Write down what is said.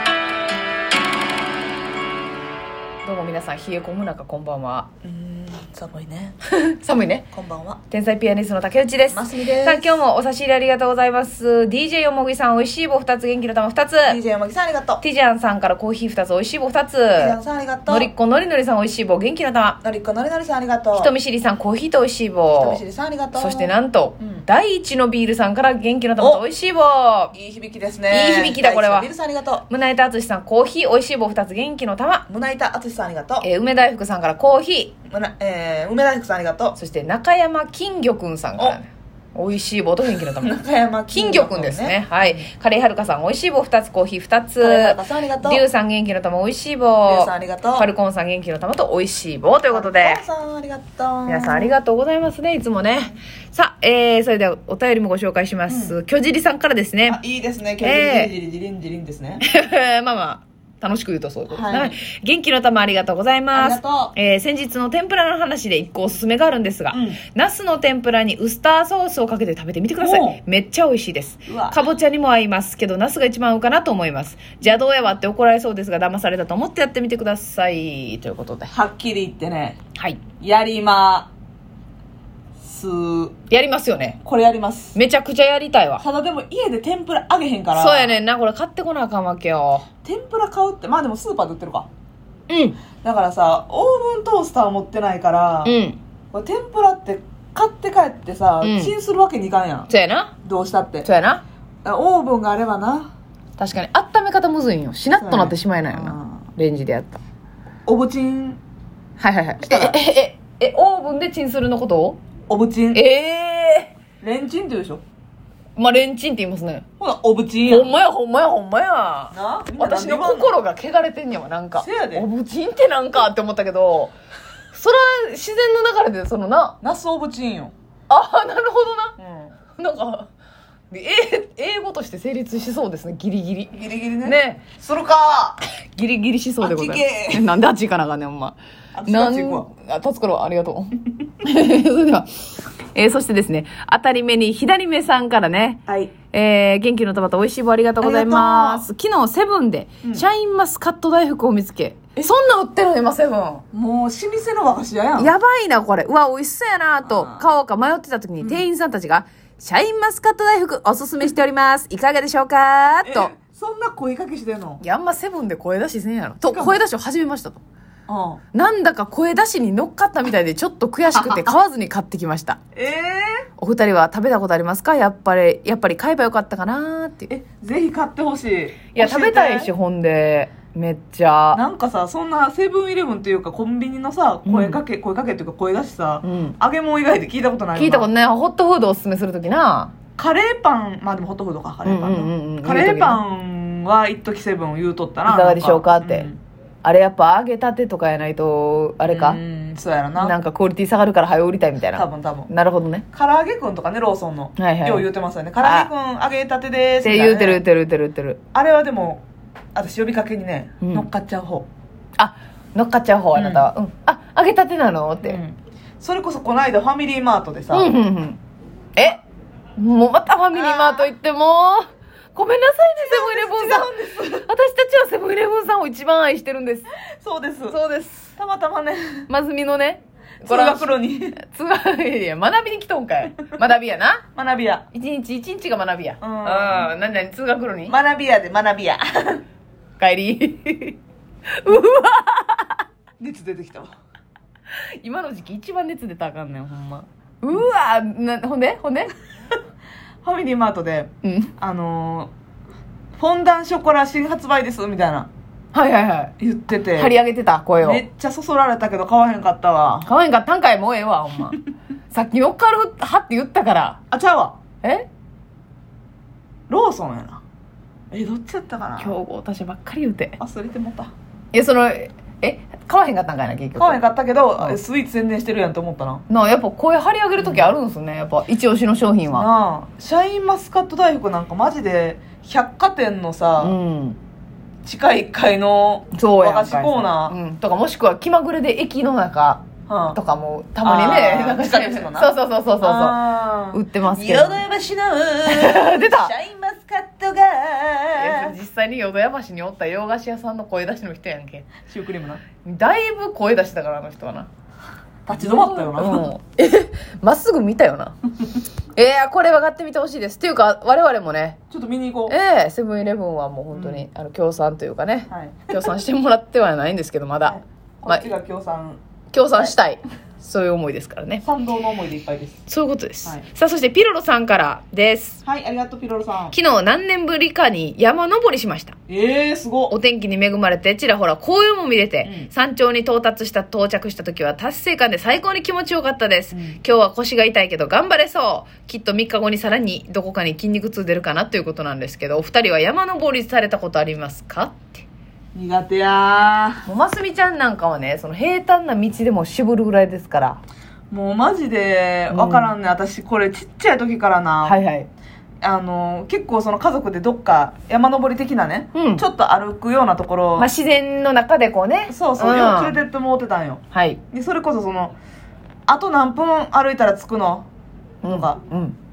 どうも皆さん、冷え込む中、こんばんは。うーん寒いね。寒いね。こんばんは。天才ピアニストの竹内です。ますみですさあ、今日もお差し入れありがとうございます。DJ おもぎさん、美味しい棒2つ、元気の玉2つ。 DJ 山木さんありがとう。ティジャンさんからコーヒー2つ、美味しい棒2つ。ティジャンさんありがとう。のりっこのりのりさん、美味しい棒、元気の玉。のりっこのりのりさんありがとう。人見知りさん、コーヒーと美味しい人棒見。知りさんありがとう。そしてなんと、うん第一のビールさんから元気の玉とお美味しい棒。いい響きですね。いい響きだこれはビルさんありがと胸板淳さん、コーヒー、美味しい棒2つ、元気の玉。う。胸板敦さんありがとう。えー梅大福さんからコーヒむなえー、梅田福さんありがとうー。。そして中山金魚くんさんから、ね、美味しい棒と元気の玉。 中山金魚くんですね。。はい。カレーはるかさん、美味しい棒2つ、コーヒー2つ。カレーはるかさんありがとうリュウさん、元気の玉、美味しい棒。リュウさんありがとうファルコンさん、元気の玉と美味しい棒ということでパ。ンさんありがとう。皆さんありがとうございますね、いつもね。さあ、えー、それではお便りもご紹介します。巨尻さんからですね。あいいですね。今ええ日ジリジリジリンジリンですね。 まあまあ、楽しく言うとそういうことですね。はい元気の玉ありがとうございます。ありがとうえー先日の天ぷらの話で一個おすすめがあるんですが、うんナスの天ぷらにウスターソースをかけて食べてみてくださお。いうめっちゃ美味しいですう。わかぼちゃにも合いますけど、ナスが一番合うかなと思います。邪道やわって怒られそうですが、騙されたと思ってやってみてください。ということで。はっきり言ってね、はい。やりま、す。やりますよね。これやります。めちゃくちゃやりたいわ。ただでも家で天ぷら揚げへんから。そうやねんな、これ買ってこなあかんわけよ。天ぷら買うってまあでもスーパーで売ってるかうん。だからさオーブントースター持ってないから、うん。これ天ぷらって買って帰ってさ、うんチンするわけにいかんやんそうやな。どうしたってそうやな。オーブンがあればな確かに温め方むずいんよしなっとなってしまいないよそうやねな、レンジでやったおぶちんはいはいはいたらえええええオーブンでチンするのことをおぶちんええレンチンって言うでしょまあレンチンって言いますねほなおぶちんやほんんまやほんまやほんまやなみんな私のなんで言わ心んが汚れてんねやわなんかせやでおぶちんってなんかって思ったけどそら自然の流れでそのなナスおぶちんよ、ああなるほどなうなんかえ英語として成立しそうですねギリギリん、ギリギリねねするかギリギリしそうでございあっまちす。行けえなんであっち行かなあかんねん、ほんまあっ。ちなこっち行くわん、あ、立つ頃ありがとう。そ れでは、えーそしてですね、当たり目に左目さんからね、はいえー元気の玉と美味しい棒ありがとうございます。昨日セブンで、うんシャインマスカット大福を見つけ、そんな売ってるの今セブン。もう老舗の和菓子屋やんやばいな、これ。うわ、美味しそうやなとあ、ー買おうか迷ってた時に店員さんたちが、シャインマスカット大福おすすめしております。いかがでしょうかえと。そんな声かけしてんのいや、あんまセブンで声出しせんやろ。と、声出しを始めましたと。うんなんだか声出しに乗っかったみたいでちょっと悔し くて買わずに買ってきました。ええお二人は食べたことありますかやっぱり、やっぱり買えばよかったかなーっていう。えぜひ買ってほしいいいや、食べたいし、ほんで。めっちゃ。なんかさそんなセブンイレブンっていうかコンビニのさ声かけ、声かけっていうか声だしさ、うん揚げ物以外で聞いたことないよな聞いたことない。ホットフードおすすめするときな。カレーパンまあでもホットフードかカレーパンな、うんうんうんうんカレーパンは一時セブン言うとったないかがでしょうかってうんあれやっぱ揚げたてとかやないと、あれうか。んそうやろななんかクオリティ下がるから早売りたいみたい多な。分多分なるほどね。唐揚げくんとかねローソンの、はいはいよう言うてますよね唐揚げくん揚げたてっでーすてみたい言なねうてる言うてる言うてる言うてる。あれはでも私呼びかけにね、うん乗っかっちゃう方あ、乗っかっちゃう方、あなたは。うん。あ、揚げたてなのって。うんそれこそこの間ファミリーマートでさ、うんうんうんえもうまたファミリーマート行ってもごめんなさいねセブンイレブンさん私たちはセブンイレブンさんを一番愛してるんですそうですそうですたまたまねまずみのね通学路につがいや学びに来とんかい学びやな学び屋一日一日が学びやうんうん何何通学路に、学び屋で学び屋帰り うわ熱出てきたわ今の時期一番熱出たらあかんねんほんまうわなほんでほんでファミリーマートでうんあのー、フォンダンショコラ新発売ですみたいなはいはいは言っててい張り上げてた声をめっちゃそそられたけど買わへんかったわ可愛いんかったんかいもうええわほんま さっき乗っかるはって言ったからあちゃうわえローソンやなえどっちやったかな競合他社ばっかり言うて忘れてもったいやそのえ買わへんかったんかいな結局買わへんかったけど、うんえスイーツ宣伝してるやんと思ったななあやっぱ声張り上げる時あるんすねやっぱ一押しの商品はなあシャインマスカット大福なんかマジで百貨店のさ、うん地下1階のそうやんかい和菓子コーナーうん、とかもしくは気まぐれで駅の中はとかもたまにねあーなんかし近いですもんなそうそうそうそうそうあそう売ーってますけど淀橋 の出たシャインマスカットいやが実際に淀屋橋におった洋菓子屋さんの声出しの人やんけシュークリームなだいぶ声出してたからあの人はな立ち止まったよな、うんえまっすぐ見たよなえー、これは買ってみてほしいですっていうか我々もね ちょっと見に行こうええセブンイレブンはもう本当に、うあの協賛というかねはい協賛してもらってはないんですけどまだ、はいこまあっちが協賛協賛したいそういう思いですからね賛同の思いでいっぱいですそういうことです、はいさあそしてピロロさんからですはいありがとうピロロさん昨日何年ぶりかに山登りしましたえー、すごっお天気に恵まれてちらほら紅葉も見れて、うん山頂に到達した到着した時は達成感で最高に気持ちよかったです、うん今日は腰が痛いけど頑張れそうきっと3日後にさらにどこかに筋肉痛出るかなということなんですけどお二人は山登りされたことありますかって苦手やもうますみちゃんなんかはねその平坦な道でも渋るぐらいですからーもうマジでわからんね、私これちっちゃい時からな、はいはいあの結構その家族でどっか山登り的なね、うんちょっと歩くようなところ、まあ、自然の中でこうねそうそう、んよく連れてってもらってたんよはいでそれこそそのあと何分歩いたら着くのとか、うん、